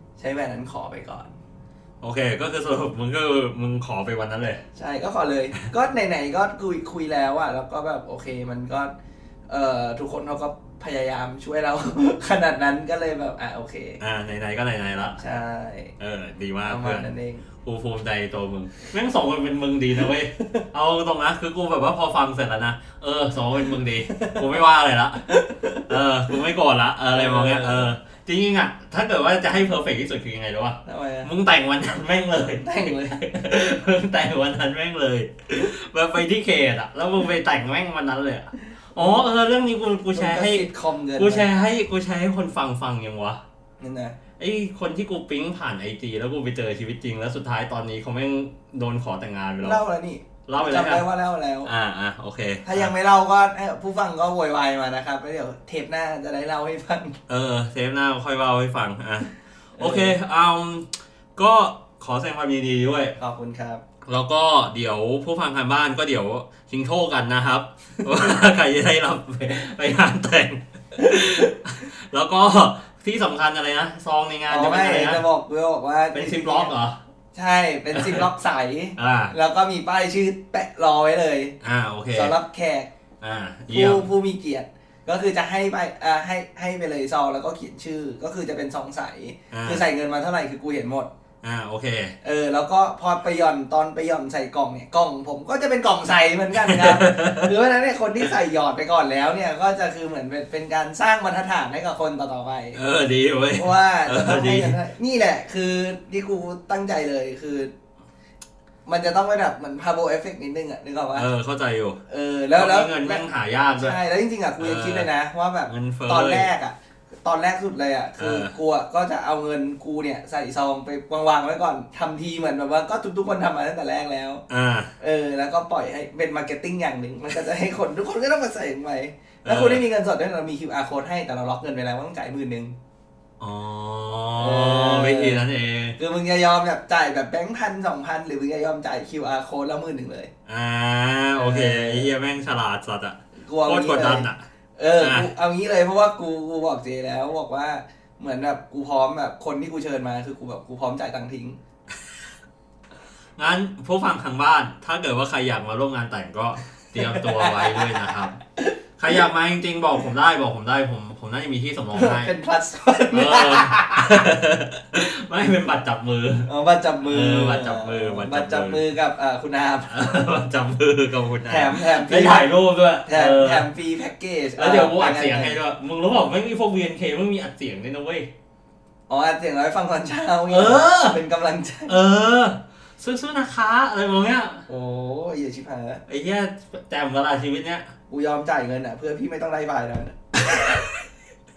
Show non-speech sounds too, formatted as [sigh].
ใช้แหวนนั้นขอไปก่อน โอเค ก็คือสรุปมึงก็คือมึงขอไปวันนั้นเลย ใช่ก็ขอเลย [laughs] ก็ไหนๆก็คุยคุยแล้วอะแล้วก็แบบโอเคมันก็ เอ่อทุกคนเขาก็พยายามช่วยเรา [laughs] ขนาดนั้นก็เลยแบบอ่ะโอเค อ่า ไหนๆ ก็ไหนๆละ ใช่ เออ ดีมาก ประ เพื่ มาณอน นั้นเอง กูภูมิใจในตัวมึงแม่งสองคนเป็นมึงดีนะ [laughs] เว้ย เอาตรงนะคือกูแบบว่าพอฟังเสร็จแล้วนะเออสองคนเป็นมึงดีกูไม่ว่าอะไรละเออกูไม่โกรธละเอออะไรมองเงี้ยเออจริงๆอ่ะถ้าเกิดว่าจะให้เพอร์เฟกที่สุดคือยังไงรู้ป่ะ ทำไม [laughs] อะ มึงแต่งวันนั้นแม่งเลย [laughs] แต่งเลย มึงแต่งวันนั้นแม่งเลยแบบไปที่เขตอ่ะแล้วมึงไปแต่งแม่งวันนั้นเลยอะอ๋อเออเรื่องนี้กูกูแชร์ให้ ซิทคอมเงิน กูแชร์ให้กูแชร์ให้คนฟังฟังยังวะ นี่นะ ไอ้คนที่กูปิ๊งผ่านไอจีแล้วกูไปเจอชีวิตจริง แล้วสุดท้ายตอนนี้เขาแม่งโดนขอแต่งงานไปแล้ว เล่าแล้วนี่ เล่าไปแล้ว จำ ครั ได้ บ ว่าเล่าแล้ว อ่าอ่าโอเค ถ้ายังไม่เล่าก็ให้ผู้ฟังก็โวยวายมานะครับแล้วเดี๋ยวเทปหน้าจะได้เล่าให้ฟัง เออเทปหน้าค่อยเล่าให้ฟังอ่ะ ออ โอเคเอาก็ขอแสดงความยินดีด้วย ขอบคุณครับ แล้วก็เดี๋ยวผู้ฟังทางบ้านก็เดี๋ยวชิงโชคกันนะครับ [laughs] ว่าใครจะได้รับ [laughs] ไปไปงานแต่ง [laughs] แล้วก็ที่สำคัญอะไรนะซองในงาน อ๋อ จะเป็น ไม่ อะไร จะ นะ บอกกูจะบอกว่า เป็นซิปล็อกเหรอ ใช่เป็นซิป [laughs] ล็อกใส อ่า แล้วก็มีป้ายชื่อแปะรอไว้เลย อ่าโอเค สำหรับแขก อ่าเยี่ยม ผู้ผู้มีเกียรติ ก็คือจะให้ไปอ่าให้ให้ไปเลยซองแล้วก็เขียนชื่อ ก็คือจะเป็นซองใส อ่า คือใส่เงินมาเท่าไหร่คือกูเห็นหมด อ่าโอเค เออแล้วก็พอไปหย่อนตอนไปหย่อนใส่กล่องเนี่ยกล่องผมก็จะเป็นกล่องใสเหมือนกัน [laughs] ครับ คือเพราะฉะนั้นเนี่ยคนที่ใส่หยอดไปก่อนแล้วเนี่ยก็จะคือเหมือนเป็นเป็นการสร้างบรรทัดฐานให้กับคนต่อๆไป เออดีเว้ย เพราะว่า เอ จะ อ ต้อง ดี ให้กันได้นี่แหละ คือที่กูตั้งใจเลยคือ มันจะต้องเป็นแบบเหมือนพาโบเอฟเฟกนิดนึงอ่ะนึกออกปะ เออเข้าใจอยู่ เออแล้วแล้ว เงินแม่งหายากด้วย ใช่แล้วจริงๆอ่ะกูยังคิดเลยนะว่าแบบ เงินเฟ้อ ตอนแรกอ่ะ ตอนแรกสุดเลยอ่ะ คือ เออ กูอะก็จะเอาเงินกูเนี่ย ใส่ซองไปวางๆไว้ก่อนทำทีเหมือนแบบว่าก็ทุกๆคนทำมาตั้งแต่แรกแล้ว อ่า เออ แล้วก็ปล่อยให้เป็นมาร์เก็ตติ้งอย่างหนึ่ง มันก็จะให้คนทุกคนก็ต้องมาใส่ลงไปแล้ว เออ คุณได้มีเงินสดด้วยเรามี QR code ให้แต่เราล็อกเงินไปแล้วว่าต้องจ่ายหมื่นหนึ่ง อ๋อ เออ วิธีนั้นเอง คือมึงจะยอมแบบจ่ายแบบแบงค์พันสองพันหรือมึงจะยอมจ่าย QR code แล้วหมื่นหนึ่งเลย อ่าโอเค เออ ไอ้เฮียแม่งฉลาดสัตว์อะ กลัว โคตรกดดันอะ เออกู อ่ะ เอางี้เลยเพราะว่ากูกูบอกเจแล้วบอกว่าเหมือนแบบกูพร้อมแบบคนที่กูเชิญมาคือกูแบบกูพร้อมจ่ายตังค์ทิ้ง งั้นผู้ฟังทางบ้าน ถ้าเกิดว่าใครอยากมาร่วมงานแต่งก็เตรียมตัวไว้ด้วย [laughs] นะครับ ใครอยากมาจริงๆบอกผมได้บอกผมได้ผมผมน่าจะมีที่สำรองให้ เป็น plus one เออ ไม่เป็นบัตรจับมือ [laughs] เอาบัตรจับมือ เออบัตรจับมือบั บัตรตรจั จับบ มื มือ อ กับเอ่อคุณอาบ เออบัตรจับมือกับคุณนะ แถมแถมฟ ได้ รี ถ่ายรูปด้วย แถม เออ แถมฟรีแพ็กเกจ แล้วเดี๋ยวกูอัดเสียงให้ด้วยมึงรู้เปล่าไม่มีพวก VNK ไม่มีอัดเสียงด้วยนะเว้ย อ๋ออัดเสียงเราให้ฟังตอนเช้านี่ย เออ เป็นกำลังใจ เออสู้ๆนะคะอะไรมองเนี้ย โอ้ยอย่าชิบหาย ไอ้เหี้ยแจมกระลาชีวิตเนี้ย [laughs] กูยอมจ่ายเงินอ่ะ เพื่อพี่ไม่ต้องไล่บายแล้วนะ